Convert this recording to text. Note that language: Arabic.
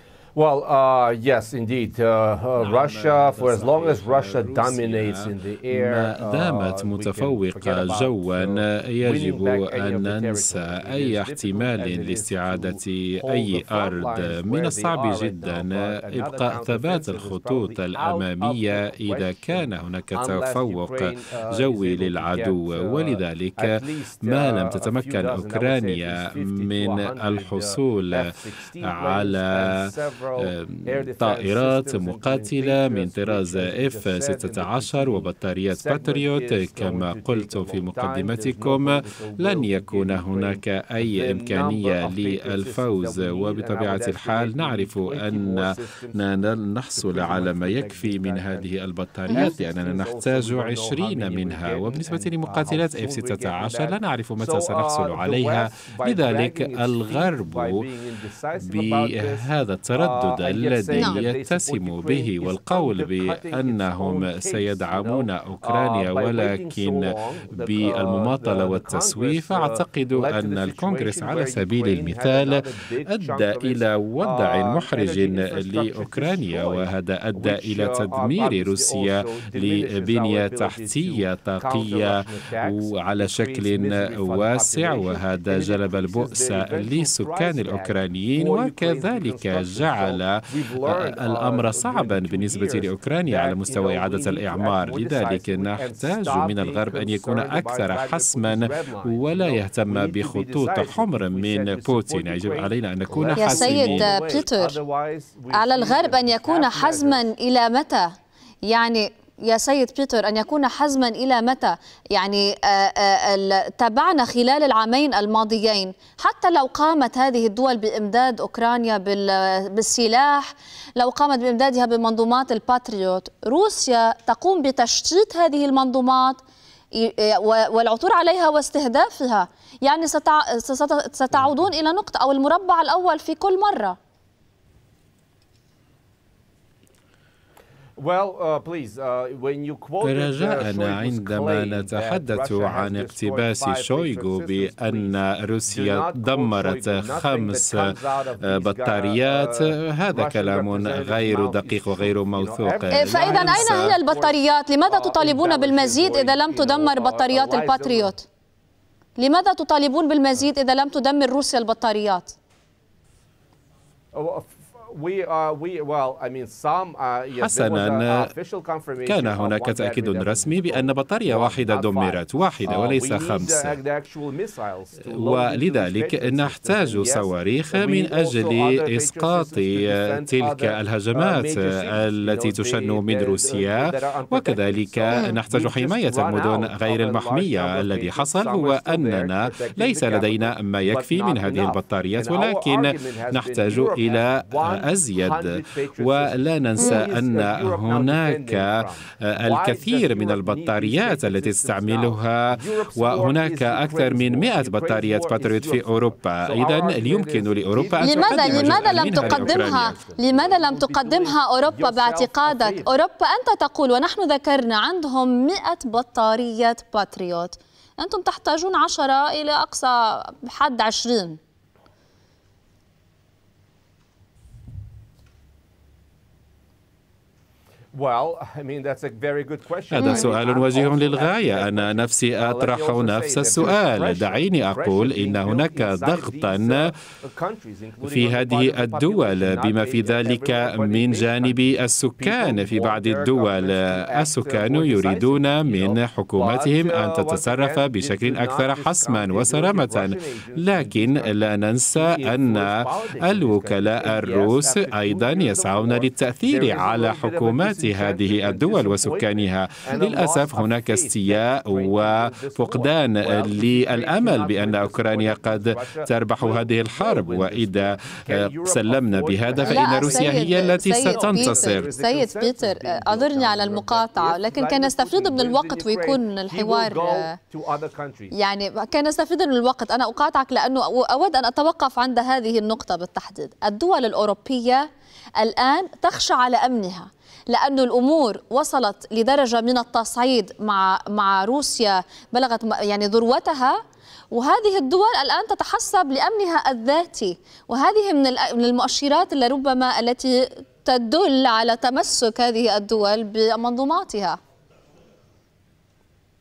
Well, uh, yes, indeed. Uh, uh, Russia, for as long as Russia dominates in the air, ما دامت متفوقة جوا يجب أن ننسى أي احتمال لاستعادة أي أرض من الصعب جدا. إبقاء ثبات الخطوط الأمامية إذا كان هناك تفوق جوي للعدو. ولذلك ما لم تتمكن أوكرانيا من الحصول على طائرات مقاتلة من طراز اف 16 وبطاريات باتريوت كما قلت في مقدمتكم لن يكون هناك أي إمكانية للفوز. وبطبيعة الحال نعرف أننا نحصل على ما يكفي من هذه البطاريات لأننا نحتاج عشرين منها. وبالنسبة لمقاتلات اف 16 لا نعرف متى سنحصل عليها. لذلك الغرب بهذا التردد التردد الذي يتسم به والقول بأنهم سيدعمون أوكرانيا ولكن بالمماطلة والتسويف أعتقد أن الكونغرس على سبيل المثال أدى إلى وضع محرج لأوكرانيا وهذا أدى إلى تدمير روسيا لبنية تحتية طاقية على شكل واسع وهذا جلب البؤس للسكان الأوكرانيين وكذلك جعل جعل الأمر صعبا بالنسبة لأوكرانيا على مستوى إعادة الإعمار لذلك نحتاج من الغرب أن يكون أكثر حسما ولا يهتم بخطوط حمر من بوتين يجب علينا أن نكون يا سيد بيتر على الغرب أن يكون حزما إلى متى يعني يا سيد بيتر أن يكون حزما إلى متى؟ يعني تابعنا خلال العامين الماضيين. حتى لو قامت هذه الدول بإمداد أوكرانيا بالسلاح لو قامت بإمدادها بمنظومات الباتريوت روسيا تقوم بتشتيت هذه المنظومات والعثور عليها واستهدافها. يعني ستعودون إلى نقطة أو المربع الأول في كل مرة. رجاءنا عندما نتحدث عن اقتباس شويغو بأن روسيا دمرت خمس بطاريات هذا كلام غير دقيق وغير موثوق فإذا أين هي البطاريات؟ لماذا تطالبون بالمزيد إذا لم تدمر بطاريات الباتريوت؟ لماذا تطالبون بالمزيد إذا لم تدمر روسيا البطاريات؟ حسنا كان هناك تأكيد رسمي بأن بطارية واحدة دمرت واحدة وليس خمس ولذلك نحتاج صواريخ من أجل إسقاط تلك الهجمات التي تشن من روسيا. وكذلك نحتاج حماية المدن غير المحمية الذي حصل هو أننا ليس لدينا ما يكفي من هذه البطاريات ولكن نحتاج إلى أزيد. ولا ننسى أن هناك الكثير من البطاريات التي تستعملها وهناك أكثر من 100 بطارية باتريوت في أوروبا. إذا يمكن لأوروبا أن لماذا لماذا لم تقدمها لماذا لم تقدمها أوروبا؟ باعتقادك أوروبا أنت تقول ونحن ذكرنا عندهم 100 بطارية باتريوت. أنتم تحتاجون عشرة إلى أقصى حد عشرين. هذا سؤال وجيه للغاية. أنا نفسي أطرح نفس السؤال. دعيني أقول إن هناك ضغطا في هذه الدول بما في ذلك من جانب السكان. في بعض الدول السكان يريدون من حكومتهم أن تتصرف بشكل أكثر حسما وسرامة. لكن لا ننسى أن الوكلاء الروس أيضا يسعون للتأثير على حكومات هذه الدول وسكانها. للأسف هناك استياء وفقدان للأمل بأن أوكرانيا قد تربح هذه الحرب. وإذا سلمنا بهذا فإن روسيا هي التي ستنتصر. سيد بيتر أعذرني على المقاطعة لكن كان نستفيد من الوقت ويكون الحوار يعني كان نستفيد من الوقت. أنا أقاطعك لأنه أود أن أتوقف عند هذه النقطة بالتحديد. الدول الأوروبية الآن تخشى على أمنها. لأن الأمور وصلت لدرجة من التصعيد مع مع روسيا بلغت يعني ذروتها. وهذه الدول الآن تتحسب لأمنها الذاتي. وهذه من المؤشرات لربما التي تدل على تمسك هذه الدول بمنظوماتها.